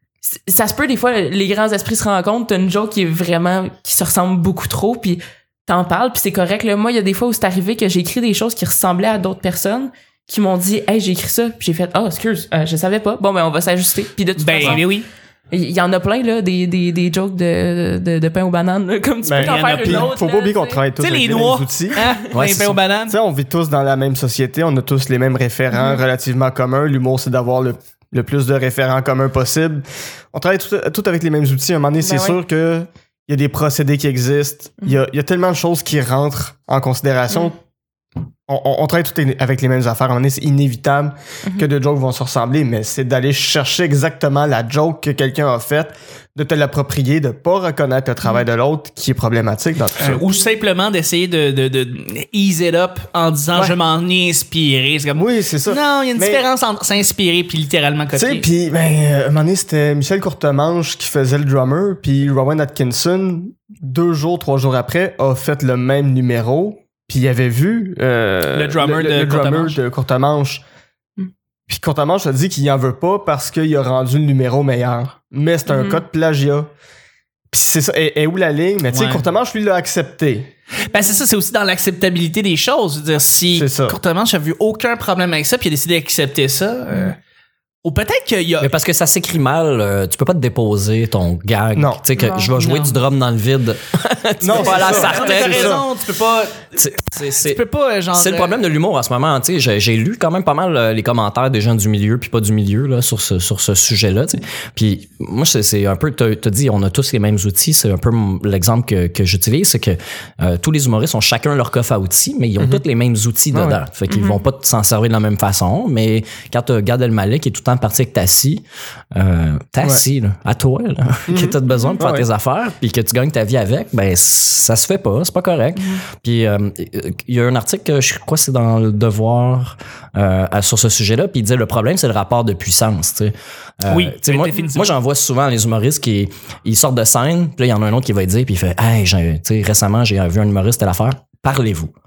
c- ça se peut des fois les grands esprits se rencontrent, t'as une joke qui est vraiment qui se ressemble beaucoup trop, puis t'en parles, puis c'est correct. Là, moi, il y a des fois où c'est arrivé que j'ai écrit des choses qui ressemblaient à d'autres personnes qui m'ont dit hey j'ai écrit ça puis j'ai fait oh excuse euh, je savais pas bon ben on va s'ajuster puis de toute Ben, façon mais oui. il y, y en a plein là des, des, des jokes de, de, de pain aux bananes là, comme tu Ben, peux en y en a faire une plein. autre faut pas là, oublier qu'on tu sais. travaille tous Tu sais, avec les les mêmes noix. outils. Ah, Hein? Ouais, les c'est pains ça. aux bananes. Tu sais, on vit tous dans la même société, on a tous les mêmes référents Mm-hmm. relativement communs. L'humour, c'est d'avoir le, le plus de référents communs possible. On travaille tout, tout avec les mêmes outils. À un moment donné, c'est Ben ouais. sûr que il y a des procédés qui existent. Il y a- il y, a tellement de choses qui rentrent en considération. On, on- on travaille tout avec les mêmes affaires. À un moment donné, c'est inévitable Mm-hmm. que deux jokes vont se ressembler, mais c'est d'aller chercher exactement la joke que quelqu'un a faite, de te l'approprier, de pas reconnaître le travail de l'autre qui est problématique dans tout ça. Mm-hmm. Euh, ou simplement d'essayer de, de, de ease it up en disant Ouais. je m'en ai inspiré. C'est comme, Oui, c'est ça. Non, il y a une Mais- différence entre s'inspirer puis littéralement Tu sais, copier. puis ben, euh, à un moment donné, c'était Michel Courtemanche qui faisait le drummer, puis Rowan Atkinson, deux jours, trois jours après, a fait le même numéro, puis il avait vu euh, Le drummer de le drummer Courtemanche. Hmm. de Courtemanche. Mm. Puis Courtemanche a dit qu'il en veut pas parce qu'il a rendu le numéro meilleur. Mais c'est un Hmm. Mhm. cas de plagiat. Puis c'est ça, et, et où la ligne? Mais tu sais, Ouais. Courtemanche, lui, l'a accepté. Ben, c'est ça, c'est aussi dans l'acceptabilité des choses. Je veux dire, si C'est ça. courtement, j'avais vu aucun problème avec ça puis il a décidé d'accepter ça. euh, ou peut-être qu'il y a. Mais parce que ça s'écrit mal, euh, tu peux pas te déposer ton gag. Non. Tu sais que Non. je vais jouer Non. du drum dans le vide. Ah, tu Non, peux pas c'est aller à Non, mais ça. Sartène. t'as c'est ça. raison, tu peux pas. C'est- c'est- Tu c'est- peux pas, euh, genre. C'est le problème de l'humour en ce moment. Tu sais, j'ai- j'ai lu quand même pas mal euh, les commentaires des gens du milieu puis pas du milieu là, sur ce, sur ce sujet-là. tu sais. Puis moi, c'est- c'est un peu, t'as t'as dit, on a tous les mêmes outils. C'est un peu mon- l'exemple que, que j'utilise, c'est que euh, tous les humoristes ont chacun leur coffre à outils, mais ils ont tous les mêmes outils Ah dedans. Fait Mhm. qu'ils vont pas t- s'en servir de la même façon. Mais quand t'as Gad Elmaleh qui est tout le temps parti avec ta scie, euh, ta scie, là, à toi, là, Mhm. que t'as besoin pour faire Ouais. tes affaires puis que tu gagnes ta vie avec, ben ça se fait pas, c'est pas correct. Mhm. Puis euh, il y a un article, que je crois que c'est dans le Devoir euh, à- sur ce sujet-là, puis il disait le problème c'est le rapport de puissance. tu sais. Euh, Oui, tu sais, moi, définitivement. moi j'en vois souvent les humoristes qui ils sortent de scène, puis là il y en a un autre qui va dire, puis il fait, hey, j'ai- tu sais, récemment j'ai vu un humoriste à l'affaire, parlez-vous.